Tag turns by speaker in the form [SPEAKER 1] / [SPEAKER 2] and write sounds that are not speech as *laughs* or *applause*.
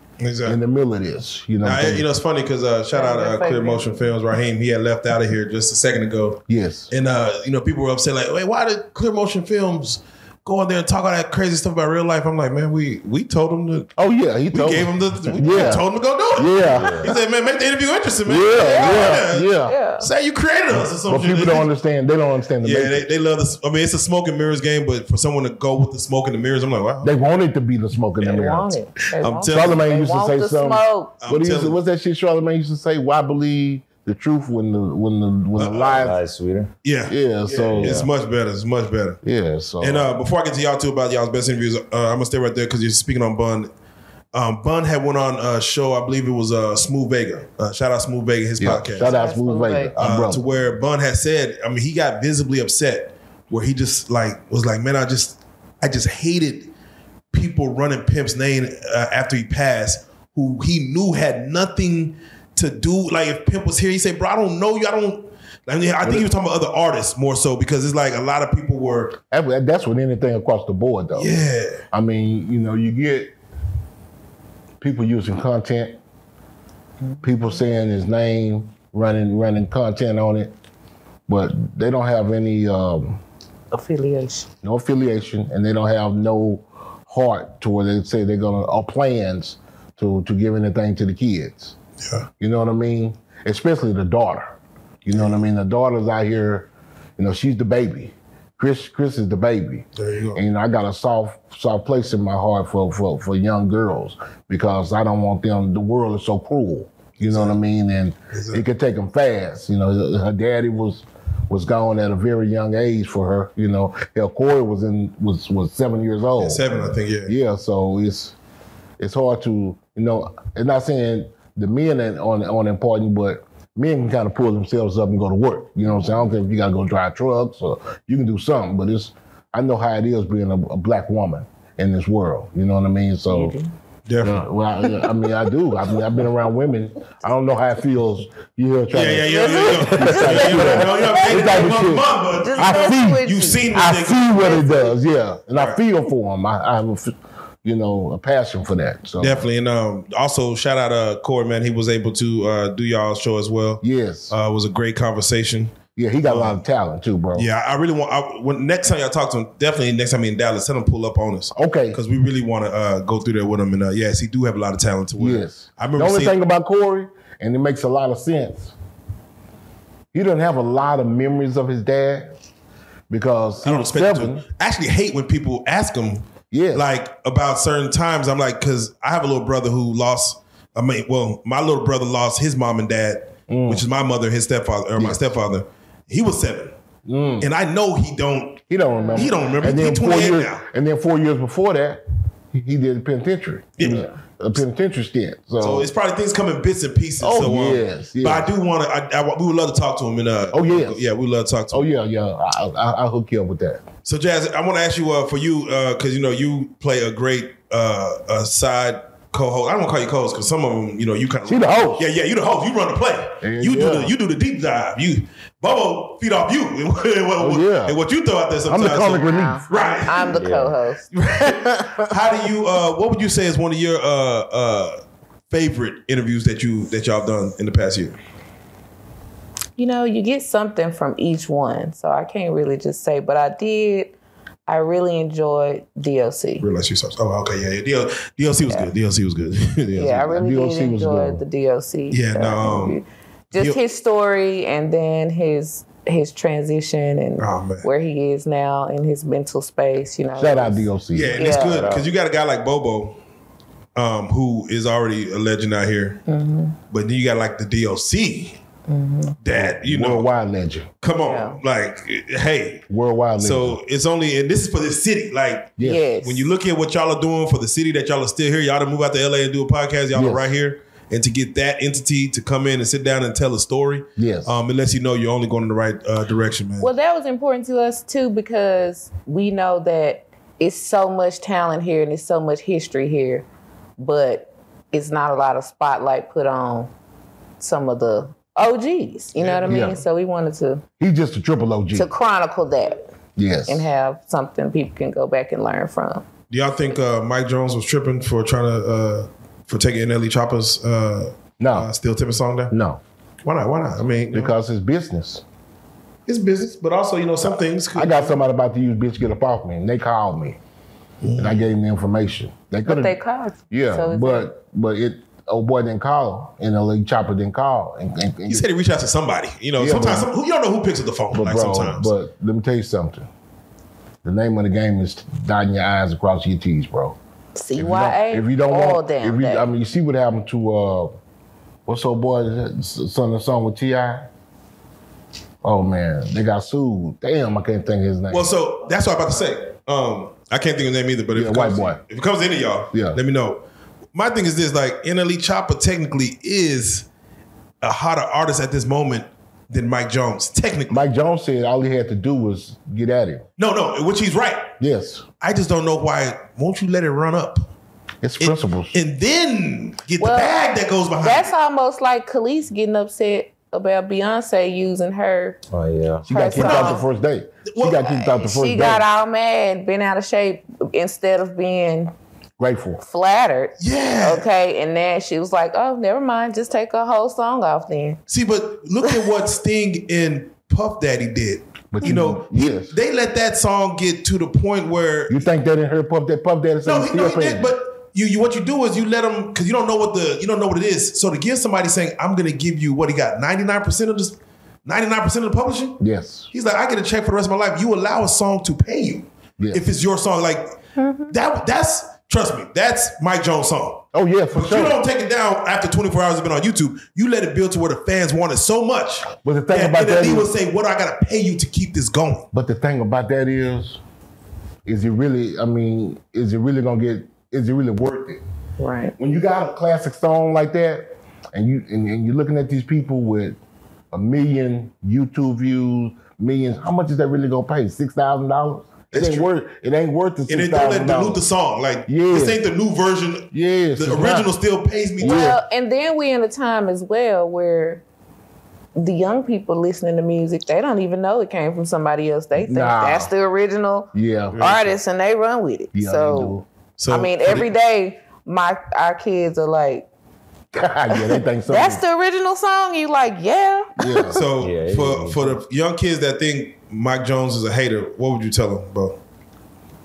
[SPEAKER 1] Exactly.
[SPEAKER 2] in the middle of this? You know, what I'm
[SPEAKER 1] Now,
[SPEAKER 2] saying?
[SPEAKER 1] you know, it's funny because uh, shout out uh, Clear Motion Films, Raheem. He had left out of here just a second ago,
[SPEAKER 2] yes.
[SPEAKER 1] and uh, you know, people were upset like, "Wait, why did Clear Motion Films go in there and talk all that crazy stuff about real life?" I'm like, "Man, we we told them to,
[SPEAKER 2] Oh yeah, he
[SPEAKER 1] we
[SPEAKER 2] told
[SPEAKER 1] gave
[SPEAKER 2] me.
[SPEAKER 1] them the, we
[SPEAKER 2] Yeah.
[SPEAKER 1] told them to go do it."
[SPEAKER 2] Yeah.
[SPEAKER 1] He said, "Man, make the interview interesting, man.
[SPEAKER 2] Yeah, yeah, yeah.
[SPEAKER 3] Yeah.
[SPEAKER 1] Say you created us or some
[SPEAKER 2] But
[SPEAKER 1] shit."
[SPEAKER 2] people don't understand. They don't understand the
[SPEAKER 1] Yeah,
[SPEAKER 2] matrix.
[SPEAKER 1] they, they love this. I mean, it's a smoke and mirrors game, but for someone to go with the smoke and the mirrors, I'm like, wow.
[SPEAKER 2] They want it to be the smoke in the
[SPEAKER 3] They
[SPEAKER 2] mirror.
[SPEAKER 3] want it. They
[SPEAKER 1] I'm
[SPEAKER 3] want
[SPEAKER 1] telling-
[SPEAKER 3] it.
[SPEAKER 2] Charlemagne
[SPEAKER 3] They
[SPEAKER 2] used to
[SPEAKER 3] want
[SPEAKER 2] say
[SPEAKER 3] the
[SPEAKER 2] something.
[SPEAKER 3] smoke.
[SPEAKER 1] I'm
[SPEAKER 2] What he used
[SPEAKER 1] telling
[SPEAKER 2] to,
[SPEAKER 1] you.
[SPEAKER 2] what's that shit Charlemagne used to say? Why believe the truth when the when the when the lies?
[SPEAKER 4] Lies sweeter.
[SPEAKER 1] Uh, yeah.
[SPEAKER 2] Yeah, so
[SPEAKER 1] It's much better. It's much better.
[SPEAKER 2] yeah, so
[SPEAKER 1] And uh, before I get to y'all too about y'all's best interviews, uh, I'm gonna stay right there because you're speaking on Bun. Um, Bun had went on a show, I believe it was uh, Smooth Vega. Uh, shout out Smooth Vega, his
[SPEAKER 2] yeah.
[SPEAKER 1] podcast.
[SPEAKER 2] shout out
[SPEAKER 3] That's
[SPEAKER 2] Smooth Vega,
[SPEAKER 3] Smooth
[SPEAKER 2] our
[SPEAKER 1] uh,
[SPEAKER 2] brother.
[SPEAKER 1] to where Bun had said, I mean, he got visibly upset where he just like was like, man, I just, I just hated people running Pimp's name uh, after he passed, who he knew had nothing to do. Like if Pimp was here, he said, bro, I don't know you, I don't. I, mean, I think he was talking about other artists more so because it's like a lot of people were,
[SPEAKER 2] That- That's with anything across the board, though.
[SPEAKER 1] yeah.
[SPEAKER 2] I mean, you know, you get people using content, people saying his name, running running content on it, but they don't have any um,
[SPEAKER 3] Affiliation.
[SPEAKER 2] no affiliation, and they don't have no heart to where they say they're gonna or plans to to give anything to the kids.
[SPEAKER 1] Yeah.
[SPEAKER 2] You know what I mean? Especially the daughter. You know what I mean? The daughter's out here. You know, she's the baby. Chris Chris is the baby.
[SPEAKER 1] There you go.
[SPEAKER 2] And I got a soft soft place in my heart for for, for young girls because I don't want them. The world is so cruel. You know what I mean? And it could take them fast. You know, her her daddy was was gone at a very young age for her. You know, hell, Corey was in was was seven years old.
[SPEAKER 1] Seven, I think, yeah.
[SPEAKER 2] Yeah, so it's it's hard to you know. It's not saying the men ain't on on important, but men can kind of pull themselves up and go to work. You know what I'm saying? I don't care if you gotta go drive trucks or you can do something, but it's I know how it is being a, a black woman in this world. You know what I mean? So.
[SPEAKER 1] Definitely.
[SPEAKER 2] uh, well, I, I mean, I do. I mean, I've been around women. I don't know how it feels. You know, trying
[SPEAKER 1] Yeah, yeah,
[SPEAKER 2] to,
[SPEAKER 1] yeah, yeah, yeah.
[SPEAKER 2] like-
[SPEAKER 1] Yeah, yeah, yeah, yeah.
[SPEAKER 2] It's like
[SPEAKER 1] Mama,
[SPEAKER 2] shit.
[SPEAKER 1] mama,
[SPEAKER 3] Just
[SPEAKER 2] I
[SPEAKER 3] mess
[SPEAKER 2] see
[SPEAKER 3] with
[SPEAKER 1] you seen this
[SPEAKER 2] I
[SPEAKER 1] nigga.
[SPEAKER 2] see what it does. Yeah, and I feel for them. I, I have, a, f- you know, a passion for that. So
[SPEAKER 1] Definitely. And um, also shout out uh Corey, man. He was able to uh, do y'all's show as well.
[SPEAKER 2] yes,
[SPEAKER 1] Uh, it was a great conversation.
[SPEAKER 2] Yeah, he got a lot of talent too, bro.
[SPEAKER 1] Um, Yeah, I really want. I, when next time y'all talk to him, definitely next time he in Dallas, let him pull up on us
[SPEAKER 2] Okay.
[SPEAKER 1] because we really want to uh, go through there with him. And uh, yes, he do have a lot of talent. To where
[SPEAKER 2] Yes.
[SPEAKER 1] I
[SPEAKER 2] the
[SPEAKER 1] remember
[SPEAKER 2] only
[SPEAKER 1] seeing.
[SPEAKER 2] thing about Corey, and it makes a lot of sense. He doesn't have a lot of memories of his dad because
[SPEAKER 1] I
[SPEAKER 2] he
[SPEAKER 1] don't
[SPEAKER 2] was
[SPEAKER 1] expect
[SPEAKER 2] seven.
[SPEAKER 1] to. I actually hate when people ask him,
[SPEAKER 2] Yeah.
[SPEAKER 1] like about certain times. I'm like, because I have a little brother who lost. I mean, well, my little brother lost his mom and dad,
[SPEAKER 2] Mm.
[SPEAKER 1] which is my mother, and his stepfather, or my stepfather. He was seven,
[SPEAKER 2] Mm.
[SPEAKER 1] and I know he don't.
[SPEAKER 2] He don't remember.
[SPEAKER 1] He don't remember.
[SPEAKER 2] And
[SPEAKER 1] He
[SPEAKER 2] then four
[SPEAKER 1] 28
[SPEAKER 2] years.
[SPEAKER 1] now.
[SPEAKER 2] And then four years before that, he, he did penitentiary. He
[SPEAKER 1] Yeah.
[SPEAKER 2] was a penitentiary stint. So,
[SPEAKER 1] So it's probably things come in bits and pieces.
[SPEAKER 2] Oh,
[SPEAKER 1] so, um,
[SPEAKER 2] yes, yes.
[SPEAKER 1] But I do want to. I, I wa- we would love to talk to him. And uh,
[SPEAKER 2] Oh, yes.
[SPEAKER 1] yeah, we would love to talk to
[SPEAKER 2] oh
[SPEAKER 1] him.
[SPEAKER 2] yeah, yeah. I, I, I'll hook you up with that.
[SPEAKER 1] So Jazz, I want to ask you uh, for you because you know you play a great uh, uh, side co-host. I don't want to call you co-host because some of them, you know, you kind of
[SPEAKER 2] She the host.
[SPEAKER 1] Yeah, yeah, you the host. You run the play.
[SPEAKER 2] Yeah,
[SPEAKER 1] you do
[SPEAKER 2] yeah.
[SPEAKER 1] the you do the deep dive. You Bobo feed off you. *laughs* and what, what-
[SPEAKER 2] Oh, yeah.
[SPEAKER 1] and what you throw out there
[SPEAKER 2] I'm
[SPEAKER 1] sometimes.
[SPEAKER 2] the comic
[SPEAKER 1] So
[SPEAKER 2] relief.
[SPEAKER 1] *laughs* Right.
[SPEAKER 3] I'm the co-host.
[SPEAKER 1] how do you? Uh, what would you say is one of your uh, uh, favorite interviews that you that y'all done in the past year?
[SPEAKER 3] You know, you get something from each one, so I can't really just say. But I did. I really enjoyed DLC.
[SPEAKER 1] Realize yourself. Oh, okay, yeah, yeah. DL, DLC was good. DLC was good. *laughs* DLC
[SPEAKER 3] Yeah, I
[SPEAKER 1] was
[SPEAKER 3] really
[SPEAKER 2] DLC
[SPEAKER 3] did
[SPEAKER 2] was
[SPEAKER 3] enjoy
[SPEAKER 2] good.
[SPEAKER 3] the DLC.
[SPEAKER 1] Yeah,
[SPEAKER 3] uh,
[SPEAKER 1] no, um,
[SPEAKER 3] interview. just
[SPEAKER 1] D-
[SPEAKER 3] his story and then his his transition and
[SPEAKER 1] Oh, man.
[SPEAKER 3] where he is now in his mental space. You know,
[SPEAKER 2] Shout out DOC.
[SPEAKER 1] Yeah, and it's
[SPEAKER 3] Yeah.
[SPEAKER 1] good because you got a guy like Bobo, um, who is already a legend out here.
[SPEAKER 3] Mm-hmm.
[SPEAKER 1] But then you got like the DOC that you know.
[SPEAKER 2] Worldwide legend.
[SPEAKER 1] Come on, like hey.
[SPEAKER 2] Worldwide legend.
[SPEAKER 1] So it's only and this is for the city. Like
[SPEAKER 2] yes.
[SPEAKER 3] Yes.
[SPEAKER 1] when you look at what y'all are doing for the city that y'all are still here, y'all to move out to LA and do a podcast. Y'all
[SPEAKER 2] Yes.
[SPEAKER 1] are right here. And to get that entity to come in and sit down and tell a story,
[SPEAKER 2] Yes.
[SPEAKER 1] um, it lets you know you're only going in the right uh, direction, man.
[SPEAKER 3] Well, that was important to us too because we know that it's so much talent here and it's so much history here, but it's not a lot of spotlight put on some of the OGs. You know what I mean?
[SPEAKER 2] Yeah.
[SPEAKER 3] So we wanted to
[SPEAKER 2] He's just a triple OG.
[SPEAKER 3] to chronicle that.
[SPEAKER 2] Yes.
[SPEAKER 3] and have something people can go back and learn from.
[SPEAKER 1] Do y'all think uh, Mike Jones was tripping for trying to uh, for taking NLE Chopper's uh,
[SPEAKER 2] No.
[SPEAKER 1] uh, Steel Timber song down?
[SPEAKER 2] no.
[SPEAKER 1] Why not? Why not? I mean, you know,
[SPEAKER 2] Because it's business.
[SPEAKER 1] it's business, but also you know some things. Could,
[SPEAKER 2] I got somebody about to use bitch get up off me, and they called me, and I gave them the information. They could
[SPEAKER 3] But they
[SPEAKER 2] have,
[SPEAKER 3] cause
[SPEAKER 2] yeah,
[SPEAKER 3] so it's-
[SPEAKER 2] but but it. Oh boy, didn't call, and the late chopper didn't call, and, and, and
[SPEAKER 1] He said he reached out to somebody. You know,
[SPEAKER 2] Yeah,
[SPEAKER 1] sometimes
[SPEAKER 2] but-
[SPEAKER 1] some, who, you don't know who picks up the phone.
[SPEAKER 2] But
[SPEAKER 1] like
[SPEAKER 2] bro,
[SPEAKER 1] sometimes,
[SPEAKER 2] but let me tell you something. The name of the game is dotting your I's and crossing your T's, bro. If you don't-
[SPEAKER 3] CYA.
[SPEAKER 2] if you don't
[SPEAKER 3] all
[SPEAKER 2] want,
[SPEAKER 3] damn
[SPEAKER 2] if you,
[SPEAKER 3] day.
[SPEAKER 2] I mean, you see what happened to uh, what's old boy, son of the song with Ti. Oh man, they got sued. Damn, I can't think of his name.
[SPEAKER 1] well, so that's what I'm about to say. Um, I can't think of the name either. But if
[SPEAKER 2] Yeah,
[SPEAKER 1] it
[SPEAKER 2] white
[SPEAKER 1] comes,
[SPEAKER 2] boy.
[SPEAKER 1] if it comes to any of y'all,
[SPEAKER 2] Yeah.
[SPEAKER 1] let me know. My thing is this: like NLE Chopper technically is a hotter artist at this moment than Mike Jones. Technically,
[SPEAKER 2] Mike Jones said all he had to do was get at him.
[SPEAKER 1] no, no, which he's right.
[SPEAKER 2] Yes,
[SPEAKER 1] I just don't know why. Won't you let it run up?
[SPEAKER 2] it's
[SPEAKER 1] It-
[SPEAKER 2] principles.
[SPEAKER 1] and then get
[SPEAKER 3] Well,
[SPEAKER 1] the bag that goes behind.
[SPEAKER 3] That's
[SPEAKER 1] it.
[SPEAKER 3] almost like Khalees getting upset about Beyonce using her.
[SPEAKER 4] Oh yeah.
[SPEAKER 2] she got
[SPEAKER 3] her
[SPEAKER 2] kicked out the
[SPEAKER 3] song.
[SPEAKER 2] first day.
[SPEAKER 1] Well,
[SPEAKER 2] she got kicked out the first
[SPEAKER 3] She
[SPEAKER 2] day.
[SPEAKER 3] got all mad, been out of shape instead of being
[SPEAKER 2] Grateful.
[SPEAKER 3] flattered.
[SPEAKER 1] yeah.
[SPEAKER 3] Okay, and then she was like, "Oh, never mind, just take a whole song off then."
[SPEAKER 1] See, but look at
[SPEAKER 2] *laughs*
[SPEAKER 1] what Sting and Puff Daddy did.
[SPEAKER 2] But
[SPEAKER 1] you know,
[SPEAKER 2] yes.
[SPEAKER 1] they let that song get to the point where
[SPEAKER 2] you think they didn't hear Puff that Puff Daddy
[SPEAKER 1] no,
[SPEAKER 2] said
[SPEAKER 1] he, no,
[SPEAKER 2] still
[SPEAKER 1] he did,
[SPEAKER 2] paying?
[SPEAKER 1] but you, you what you do is you let them because you don't know what the you don't know what it is. So to give somebody saying I'm gonna give you what he got ninety nine percent of this ninety nine percent of the publishing.
[SPEAKER 2] Yes,
[SPEAKER 1] He's like, I get a check for the rest of my life. You allow a song to pay you
[SPEAKER 2] Yeah.
[SPEAKER 1] if it's your song. Like that. That's trust me. That's Mike Jones' song.
[SPEAKER 2] Oh yeah, for
[SPEAKER 1] But
[SPEAKER 2] sure.
[SPEAKER 1] you don't take it down after 24 hours it's been on YouTube. You let it build to where the fans want it so much.
[SPEAKER 2] But the thing
[SPEAKER 1] that
[SPEAKER 2] about that
[SPEAKER 1] NLE
[SPEAKER 2] is-
[SPEAKER 1] would say, "What do I gotta pay you to keep this going?"
[SPEAKER 2] But the thing about that is, is it really? I mean, is it really gonna get? Is it really worth it?
[SPEAKER 3] Right.
[SPEAKER 2] When you got a classic song like that, and you and, and you're looking at these people with a million YouTube views, millions. How much is that really gonna pay? Six thousand dollars? It
[SPEAKER 1] That's
[SPEAKER 2] ain't
[SPEAKER 1] true.
[SPEAKER 2] worth. It ain't worth the
[SPEAKER 1] And
[SPEAKER 2] six
[SPEAKER 1] then don't let
[SPEAKER 2] thousand
[SPEAKER 1] it dilute the
[SPEAKER 2] dollars.
[SPEAKER 1] song. Like
[SPEAKER 2] Yeah.
[SPEAKER 1] this ain't the new version.
[SPEAKER 2] Yes,
[SPEAKER 1] the
[SPEAKER 2] it's not.
[SPEAKER 1] original still pays me.
[SPEAKER 2] Yeah.
[SPEAKER 3] Well, and then we in a time as well where the young people listening to music, they don't even know it came from somebody else. They think
[SPEAKER 2] Nah.
[SPEAKER 3] that's the original
[SPEAKER 2] Yeah.
[SPEAKER 3] artist, and they run with it.
[SPEAKER 2] Yeah,
[SPEAKER 3] so
[SPEAKER 1] So
[SPEAKER 3] I mean, every day my our kids are like,
[SPEAKER 2] they do. *laughs* yeah, they think so.
[SPEAKER 3] "That's the original song." You like, yeah.
[SPEAKER 2] yeah.
[SPEAKER 1] So
[SPEAKER 4] Yeah, it
[SPEAKER 1] for
[SPEAKER 4] is.
[SPEAKER 1] for the young kids that think Mike Jones is a hater, what would you tell them, bro?